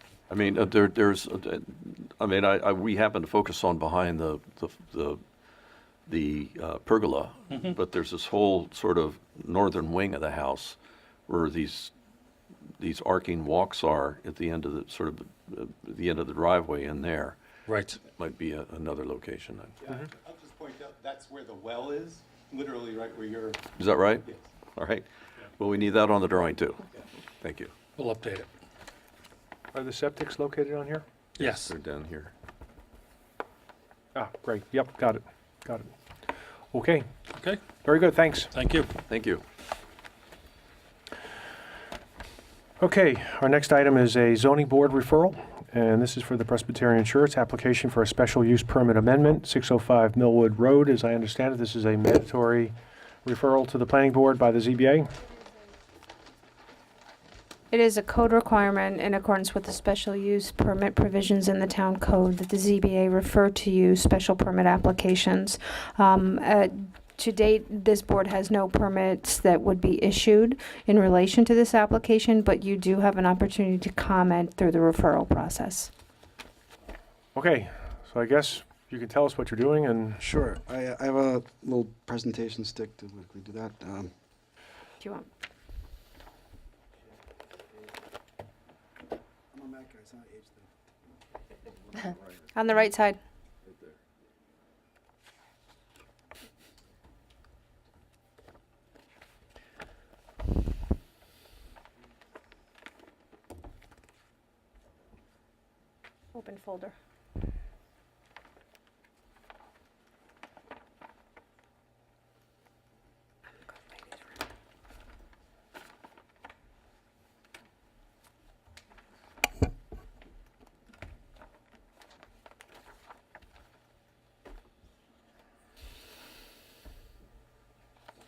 I mean, uh, there, there's, uh, I mean, I, I, we happen to focus on behind the, the, the, the uh, pergola, Mm-hmm. but there's this whole sort of northern wing of the house where these, these arcing walks are at the end of the, sort of, uh, the end of the driveway in there. Right. Might be a- another location. Yeah, I'll just point out, that's where the well is, literally right where you're, Is that right? Yes. All right. Well, we need that on the drawing too. Thank you. We'll update it. Are the septics located on here? Yes. They're down here. Ah, great, yep, got it, got it. Okay, Okay. very good, thanks. Thank you. Thank you. Okay, our next item is a zoning board referral, and this is for the Presbyterian Church, application for a special use permit amendment, 605 Millwood Road. As I understand it, this is a mandatory referral to the planning board by the ZBA. It is a code requirement in accordance with the special use permit provisions in the town code that the ZBA refer to you special permit applications. Um, uh, To date, this board has no permits that would be issued in relation to this application, but you do have an opportunity to comment through the referral process. Okay, so I guess you can tell us what you're doing, and Sure. I, I have a little presentation stick to quickly do that. Um, Do you want? I'm a Mac guy. It's not an age thing. On the right side. Open folder.